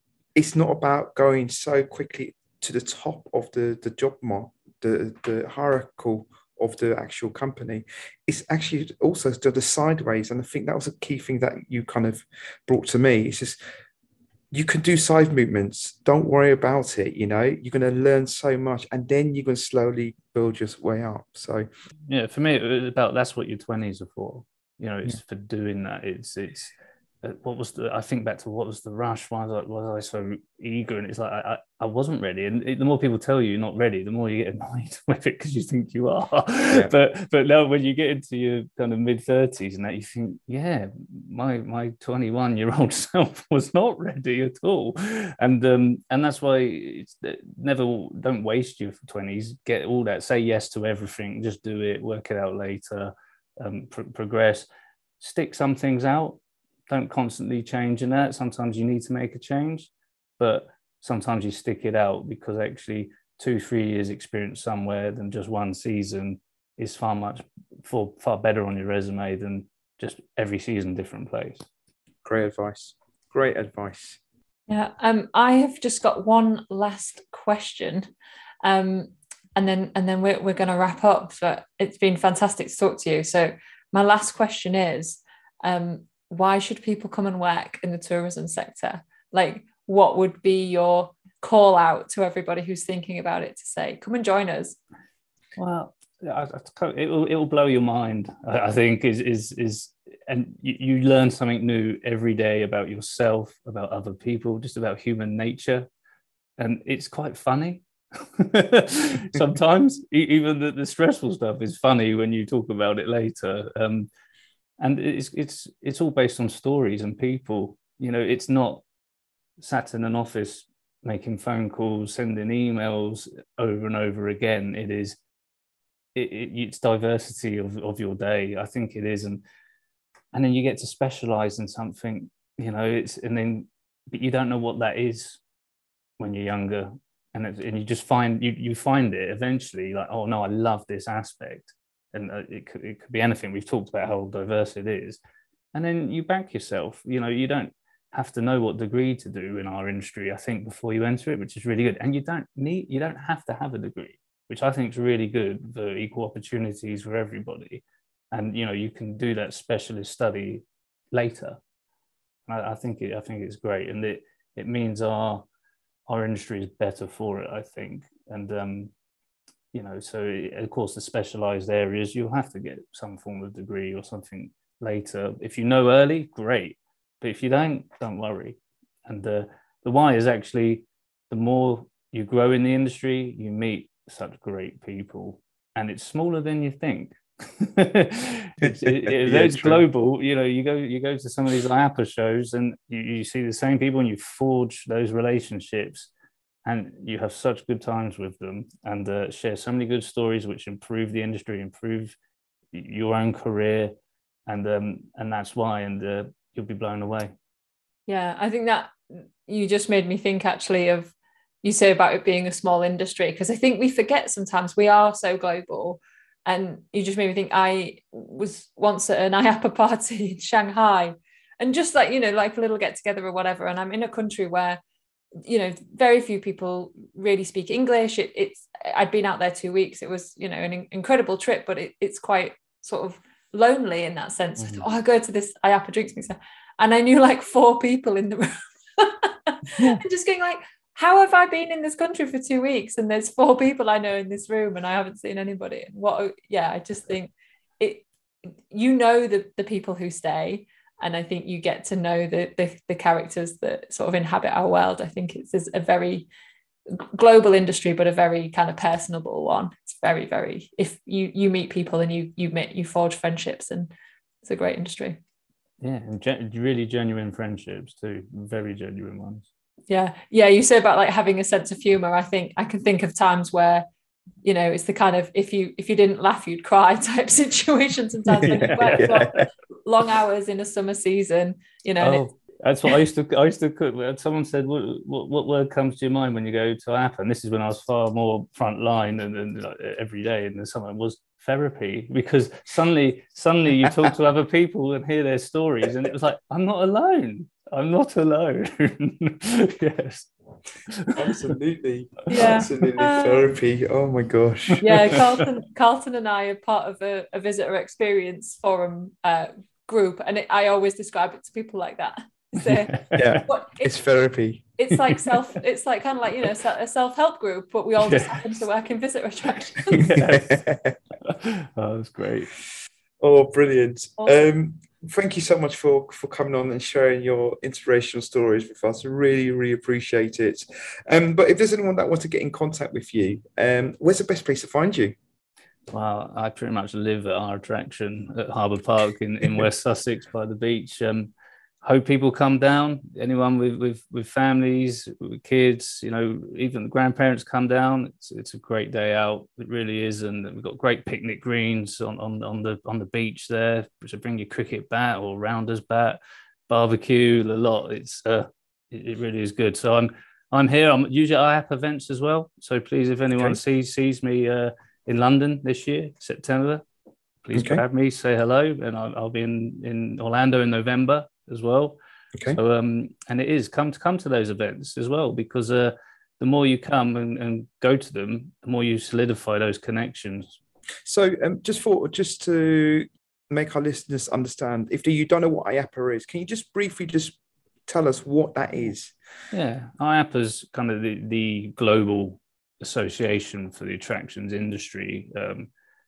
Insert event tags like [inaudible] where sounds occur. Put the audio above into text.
it's not about going so quickly to the top of the, the job mark the, the hierarchical of the actual company it's actually also the sideways and i think that was a key thing that you kind of brought to me it's just you can do side movements. Don't worry about it you know? You're going to learn so much and then you're going to slowly build your way up so. Yeah for me it was about that's what your 20s are for. You know it's yeah. for doing that. It's it's what was the I think back to what was the rush? Why was I, was I so eager? And it's like I, I wasn't ready. And it, the more people tell you you're not ready, the more you get [laughs] annoyed with it because you think you are. Yeah. [laughs] but but now when you get into your kind of mid thirties and that, you think, yeah, my my 21 year old [laughs] self was not ready at all. And um and that's why it's never don't waste your 20s. Get all that. Say yes to everything. Just do it. Work it out later. Um, pr- progress. Stick some things out don't constantly change in that. Sometimes you need to make a change, but sometimes you stick it out because actually two, three years experience somewhere than just one season is far much for far better on your resume than just every season different place. Great advice. Great advice. Yeah. Um, I have just got one last question. Um, and then and then we're, we're going to wrap up. But it's been fantastic to talk to you. So my last question is, um, why should people come and work in the tourism sector? Like, what would be your call out to everybody who's thinking about it to say, come and join us? Well, it will it will blow your mind. I think is is is and you, learn something new every day about yourself, about other people, just about human nature, and it's quite funny. [laughs] Sometimes even the, the stressful stuff is funny when you talk about it later. Um, and it's it's it's all based on stories and people. You know it's not sat in an office making phone calls sending emails over and over again. It is it, it, it's diversity of, of your day i think it is. And and then you get to specialize in something you know it's and then but you don't know what that is when you're younger. And, it, and you just find you you find it eventually like oh no i love this aspect and uh, it could, it could be anything. We've talked about how diverse it is, and then you back yourself. You know, you don't have to know what degree to do in our industry. I think before you enter it, which is really good, and you don't need, you don't have to have a degree, which I think is really good for equal opportunities for everybody. And you know, you can do that specialist study later. I, I think it, I think it's great, and it it means our our industry is better for it. I think, and um, you know, so of course the specialized areas you'll have to get some form of degree or something later. If you know early, great. But if you don't, don't worry. And the the why is actually the more you grow in the industry, you meet such great people, and it's smaller than you think. [laughs] it's, it, [laughs] it, yeah, it's global. You know, you go you go to some of these IAAPA shows, and you, you see the same people, and you forge those relationships and you have such good times with them and uh, share so many good stories which improve the industry improve your own career. And um, and that's why and uh, you'll be blown away. Yeah i think that you just made me think actually of you say about it being a small industry because i think we forget sometimes we are so global. And you just made me think i was once at an [laughs] IAAPA party in shanghai. And just like you know like a little get together or whatever and i'm in a country where you know very few people really speak english. It, it's i'd been out there two weeks. It was you know an incredible trip but it, it's quite sort of lonely in that sense. Mm-hmm. oh i go to this IAAPA drinks mixer and i knew like four people in the room. [laughs] Yeah. and just going like how have i been in this country for two weeks and there's four people i know in this room and i haven't seen anybody? And what yeah i just think it you know the the people who stay and I think you get to know the, the, the characters that sort of inhabit our world. I think it's, it's a very global industry, but a very kind of personable one. It's very, very. If you you meet people and you you meet you forge friendships, and it's a great industry. Yeah, and gen- really genuine friendships too. Very genuine ones. Yeah, yeah. You say about like having a sense of humor. I think I can think of times where you know it's the kind of if you if you didn't laugh you'd cry [laughs] type situation sometimes. Work yeah. long, long, hours in a summer season you know oh, that's what i used to i used to cook. Someone said what, what, what word comes to your mind when you go to app? And this is when i was far more front line and, and like, every day and someone was therapy? Because suddenly suddenly you talk to other people and hear their stories and it was like i'm not alone i'm not alone [laughs] yes Absolutely. Yeah. Absolutely. Uh, Therapy. Oh my gosh. Yeah, [laughs] Carlton, Carlton and I are part of a, a visitor experience forum uh, group, and it, I always describe it to people like that. So, yeah, it's, it's, therapy. It's like self. It's like kind of like you know a self help group, but we all just happen to work in visitor [laughs] attractions. oh, that's great. Oh, brilliant. Awesome. Um, thank you so much for for coming on and sharing your inspirational stories with us. Really, really appreciate it. Um, but if there's anyone that wants to get in contact with you, um, where's the best place to find you? Well, I pretty much live at our attraction at Harbour Park in, in [laughs] West Sussex by the beach. Um, hope people come down. Anyone with with with families, with kids, you know, even the grandparents come down. It's it's a great day out. It really is, and we've got great picnic greens on on, on the on the beach there. So bring your cricket bat or rounders bat, barbecue, a lot. It's uh, it, it really is good. So I'm I'm here. I'm usually I have events as well. So please, if anyone okay. sees sees me uh, in London this year, September, please okay. grab me, say hello, and I'll, I'll be in in Orlando in November as well. Okay. So um, and it is come to come to those events as well because uh, the more you come and, and go to them, the more you solidify those connections. So um, just for just to make our listeners understand, if you don't know what IAAPA is, can you just briefly just tell us what that is? Yeah, IAAPA is kind of the, the global association for the attractions industry. Um,